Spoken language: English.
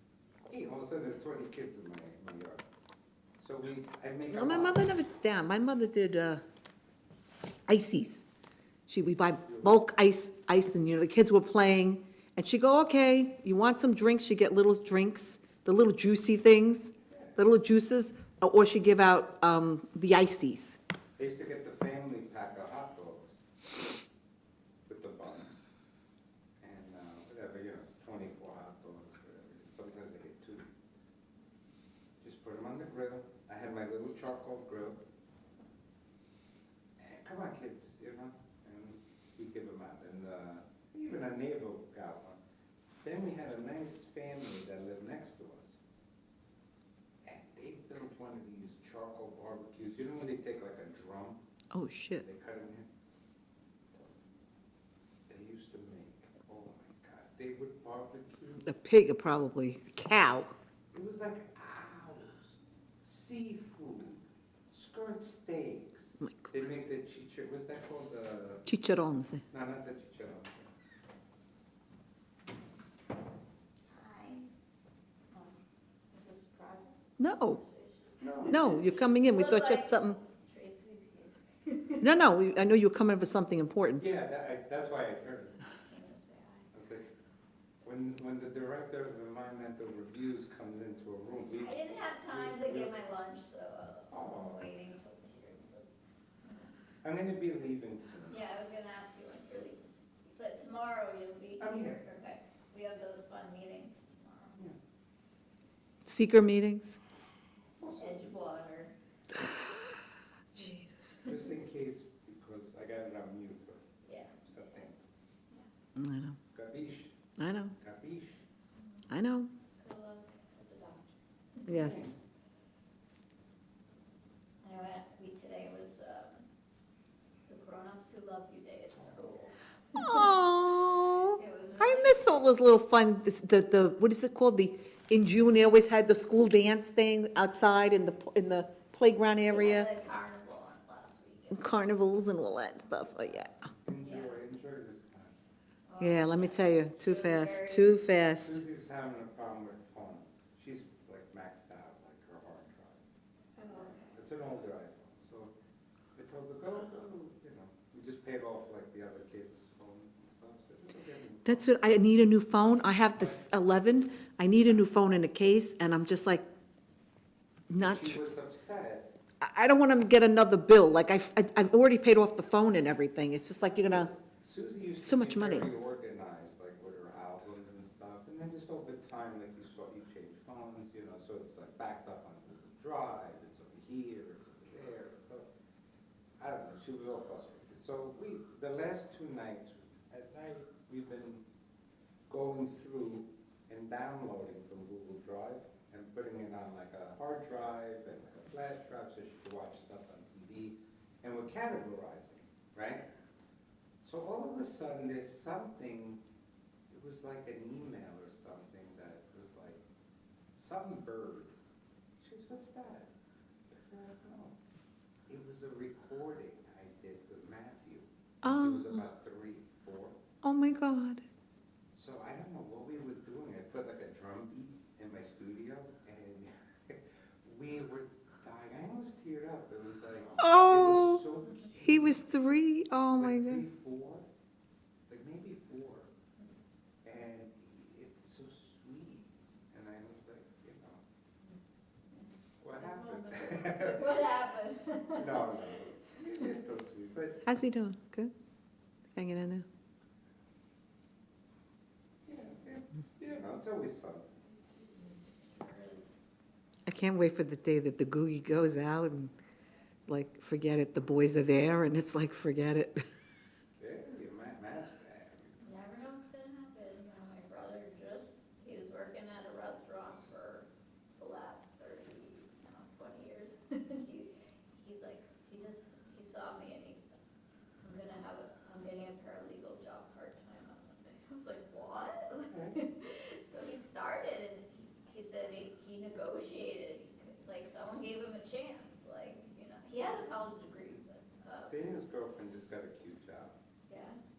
twenty kids in my, my yard. So we, I make a No, my lot. mother never, yeah, my mother did uh, ices. She, we buy bulk ice, ice, and, you know, the kids were playing, and she'd go, okay, you want some drinks, she'd get little drinks, the little juicy things, the little juices, uh, or she'd give out um, the ices. They used to get the family pack of hot dogs with the buns and uh, whatever, you know, it's twenty-four hot dogs, whatever. Sometimes I get two. Just put them on the grill. I had my little charcoal grill. And come on, kids, you know, and we give them out. And uh, even a neighbor got one. Then we had a nice family that lived next to us. And they built one of these charcoal barbecues. You know when they take like a drum Oh, shit. they cut 'em in. They used to make, oh my God, they would barbecue. A pig, probably, a cow. It was like owls, seafood, skirt steaks. Oh my God. They make the chicha, what's that called? The, Chicharrones. no, not the chicharrón. Hi. Um, Is this private? No, No. no, you're coming in, we thought you had something, Tracy's here. no, no, we- I know you were coming for something important. Yeah, that, I, that's why I turned. Can you say hi? I was like, when, when the director of environmental reviews comes into a room, we, I didn't have time to get my lunch, so uh, Oh. I'm waiting till the hearing. so- I'm gonna be leaving soon. Yeah, I was gonna ask you when you're leaving, but tomorrow you'll be I'm here, okay? We have those fun meetings tomorrow. Seeker meetings? Edgewater. Jesus. Just in case, because I got it on mute, but Yeah. something. I know, Capiche? I know, Capiche? I know, Good luck at the doctor. yes. I went, we, today was, um, the grown-ups who love you day at school. Oh, It was I really- miss all those little fun, this- the, the, what is it called? The, in June, they always had the school dance thing outside in the, in the playground We had area, the carnival on last weekend. and carnivals and all that stuff, oh, yeah. Enjoy, enjoy this time. Yeah, let me tell you, too fast, too fast. Susie's having a problem with phone. She's like maxed out, like her hard drive. It's an older iPhone, so I told her, go, go, you know, we just paid off like the other kids' phones and stuff, so it's okay. That's what, I need a new phone, I have this eleven, I need a new phone in a case, and I'm just like, not, She was upset. I, I don't wanna get another bill, like, I've, I've already paid off the phone and everything, it's just like, you're gonna, Susie used So to be much money. very organized, like with her albums and stuff, and then just over time, like you saw, you change phones, you know, so it's like backed up on Google Drive, it's over here, it's over there, it's up. I don't know, she was all frustrated. So we, the last two nights, at night, we've been going through and downloading from Google Drive and putting it on like a hard drive and like a flash drive so she could watch stuff on TV. And we're categorizing, right? So all of a sudden, there's something, it was like an email or something that was like, some bird. She goes, what's that? I said, I don't know. It was a recording I did with Matthew. It was Oh. about three, four. oh my God. So I don't know what we were doing. I put like a drum beat in my studio and we were dying. I almost teared up. It was like, Oh, it was so cute. He was three. Oh my like God. three, four, like maybe four. And it's so sweet. And I was like, you know, what happened? What happened? no, no, it's still sweet, but How's he doing? Good? He's Hanging in there? yeah, it, you know, it's always something. I can't wait for the day that the Googie goes out and like, forget it, the boys are there and it's like, forget it. Yeah, you might, might as well. Never know what's gonna happen, you know, my brother just, he was working at a restaurant for the last thirty, no, twenty years. He, he's like, he just, he saw me and he's like, I'm gonna have, a am getting a paralegal job part-time on Monday. I was like, what? So he started and he, he said he, he negotiated, like someone gave him a chance, like, you know, he has a college degree, but, uh, Daniel's girlfriend just got a cute job. yeah.